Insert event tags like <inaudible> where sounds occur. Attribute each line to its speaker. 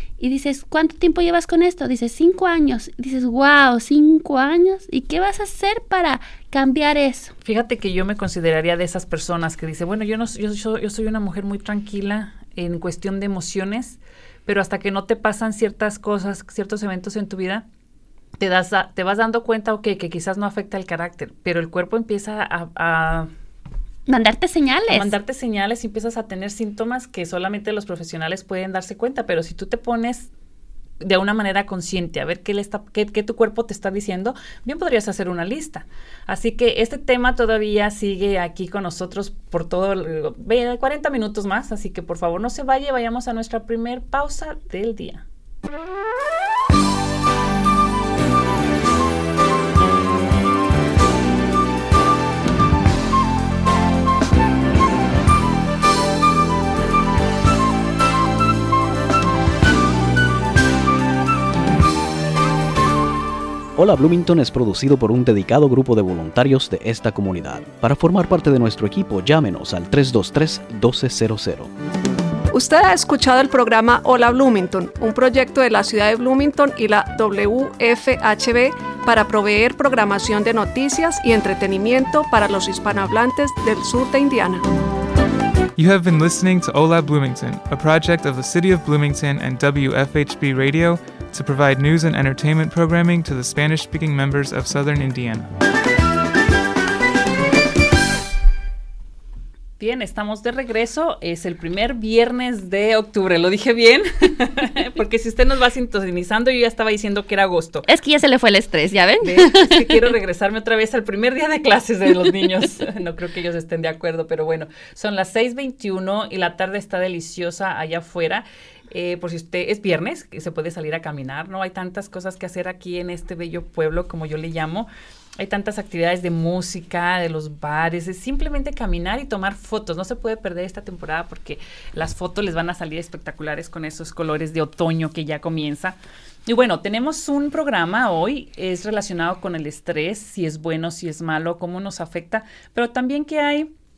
Speaker 1: y dices, ¿cuánto tiempo llevas con esto? Dices, cinco años. dices, wow, cinco años. ¿Y qué vas a hacer para cambiar eso?
Speaker 2: Fíjate que yo me consideraría de esas personas que dice, bueno, yo, no, yo, yo soy una mujer muy tranquila en cuestión de emociones, pero hasta que no te pasan ciertas cosas, ciertos eventos en tu vida, te, das te vas dando cuenta, ok, que quizás no afecta el carácter, pero el cuerpo empieza a
Speaker 1: mandarte señales.
Speaker 2: mandarte señales y empiezas a tener síntomas que solamente los profesionales pueden darse cuenta, pero si tú te pones de una manera consciente a ver qué, le está, qué, tu cuerpo te está diciendo, bien podrías hacer una lista. Así que este tema todavía sigue aquí con nosotros por todo, 40 minutos más, así que por favor no se vaya, vayamos a nuestra primer pausa del día.
Speaker 3: Hola Bloomington es producido por un dedicado grupo de voluntarios de esta comunidad. Para formar parte de nuestro equipo, llámenos al 323-1200.
Speaker 4: Usted ha escuchado el programa Hola Bloomington, un proyecto de la ciudad de Bloomington y la WFHB para proveer programación de noticias y entretenimiento para los hispanohablantes del sur de Indiana.
Speaker 5: You have been listening to Hola Bloomington, a project of the City of Bloomington and WFHB Radio to provide news and entertainment programming to the Spanish speaking members of southern Indiana.
Speaker 2: Bien, estamos de regreso. Es el primer viernes de octubre. ¿Lo dije bien? <laughs> Porque si usted nos va sintonizando, yo ya estaba diciendo que era agosto.
Speaker 1: Es que ya se le fue el estrés, ¿ya ven?
Speaker 2: Es que quiero regresarme otra vez al primer día de clases de los niños. <laughs> No creo que ellos estén de acuerdo, pero bueno, son las 6:21 y la tarde está deliciosa allá afuera. Eh, por si usted es viernes, que se puede salir a caminar, ¿no? Hay tantas cosas que hacer aquí en este bello pueblo, como yo le llamo. Hay tantas actividades de música, de los bares, es simplemente caminar y tomar fotos. No se puede perder esta temporada porque las fotos les van a salir espectaculares con esos colores de otoño que ya comienza. Y bueno, tenemos un programa hoy, es relacionado con el estrés, si es bueno, si es malo, cómo nos afecta, pero también que hay